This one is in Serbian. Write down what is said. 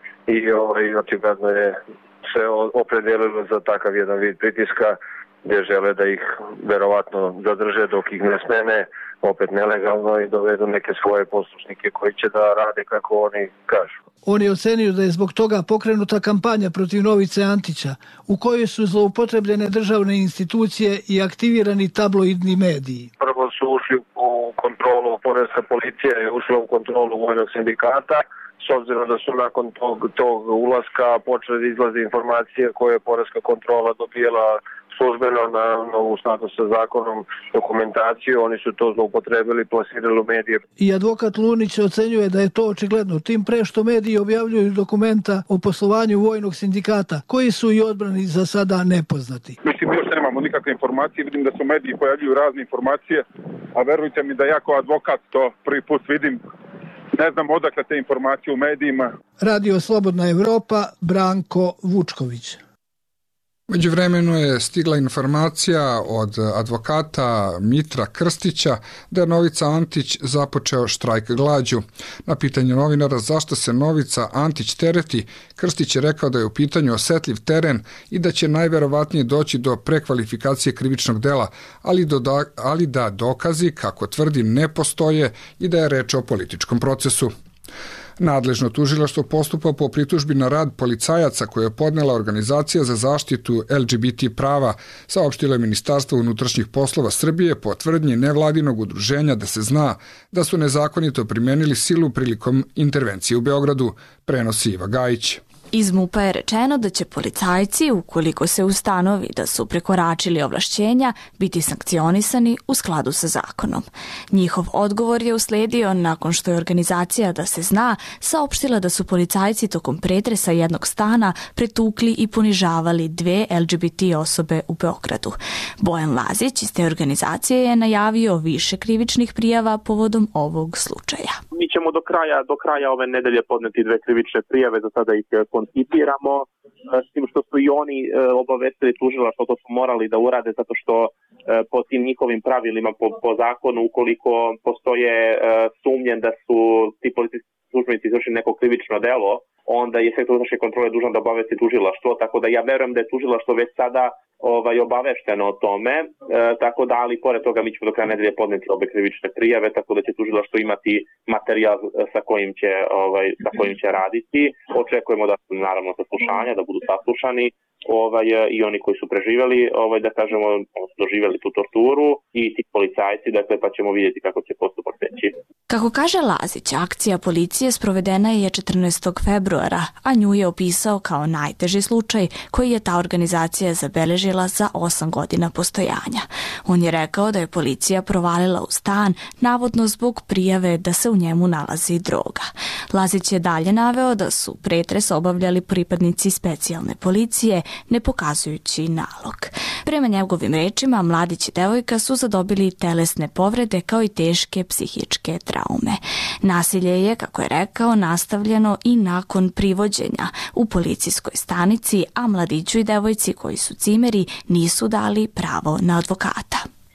i ovaj, očigledno je se opredelilo za takav jedan vid pritiska gde žele da ih verovatno zadrže dok ih ne smene opet nelegalno i dovedu neke svoje poslušnike koji će da rade kako oni kažu. Oni ocenjuju da je zbog toga pokrenuta kampanja protiv Novice Antića, u kojoj su zloupotrebljene državne institucije i aktivirani tabloidni mediji. Prvo su ušli u kontrolu, poreska policija je ušla u kontrolu vojnog sindikata, s obzirom da su nakon tog, tog ulaska počele da izlaze informacije koje je poreska kontrola dobijela službeno na novu skladu sa zakonom dokumentaciju, oni su to zloupotrebili, plasirali u medije. I advokat Lunić ocenjuje da je to očigledno, tim pre što mediji objavljuju dokumenta o poslovanju vojnog sindikata, koji su i odbrani za sada nepoznati. Mislim, još nemamo nikakve informacije, vidim da su mediji pojavljuju razne informacije, a verujte mi da ja kao advokat to prvi put vidim ne znam odakle te informacije u medijima. Radio Slobodna Evropa, Branko Vučković. Među vremenu je stigla informacija od advokata Mitra Krstića da je Novica Antić započeo štrajk glađu. Na pitanje novinara zašto se Novica Antić tereti, Krstić je rekao da je u pitanju osetljiv teren i da će najverovatnije doći do prekvalifikacije krivičnog dela, ali, do da, ali da dokazi, kako tvrdi, ne postoje i da je reč o političkom procesu. Nadležno tužilaštvo postupa po pritužbi na rad policajaca koje je podnela Organizacija za zaštitu LGBT prava, saopštilo je Ministarstvo unutrašnjih poslova Srbije po tvrdnji nevladinog udruženja da se zna da su nezakonito primenili silu prilikom intervencije u Beogradu, prenosi Iva Gajić. Iz MUPA je rečeno da će policajci, ukoliko se ustanovi da su prekoračili ovlašćenja, biti sankcionisani u skladu sa zakonom. Njihov odgovor je usledio nakon što je organizacija da se zna saopštila da su policajci tokom pretresa jednog stana pretukli i ponižavali dve LGBT osobe u Beogradu. Bojan Lazić iz te organizacije je najavio više krivičnih prijava povodom ovog slučaja. Mi ćemo do kraja, do kraja ove nedelje podneti dve krivične prijave, za sada ih koncipiramo, e, s tim što su i oni e, obavestili tužila što to su morali da urade zato što e, po tim njihovim pravilima, po, po zakonu, ukoliko postoje sumnjen da su ti policijski službenici izvršili neko krivično delo, onda je sektor unutrašnje kontrole dužan da obavesti tužilaštvo, tako da ja verujem da je tužilaštvo već sada ovaj, obavešteno o tome, e, tako da, ali pored toga mi ćemo do kraja nedelje podneti obe krivične prijave, tako da će tužilaštvo imati materijal sa kojim će, ovaj, sa kojim će raditi. Očekujemo da naravno saslušanja, da budu saslušani, ovaj, i oni koji su preživeli, ovaj, da kažemo, doživjeli tu torturu i ti policajci, dakle, pa ćemo vidjeti kako će postupak teći. Kako kaže Lazić, akcija policije sprovedena je 14. februara, a nju je opisao kao najteži slučaj koji je ta organizacija zabeležila za 8 godina postojanja. On je rekao da je policija provalila u stan, navodno zbog prijave da se u njemu nalazi droga. Lazić je dalje naveo da su pretres obavljali pripadnici specijalne policije, ne pokazujući nalog. Prema njegovim rečima, mladić i devojka su zadobili telesne povrede kao i teške psihičke traume. Nasilje je, kako je rekao, nastavljeno i nakon privođenja u policijskoj stanici, a mladiću i devojci koji su cimeri nisu dali pravo na advokata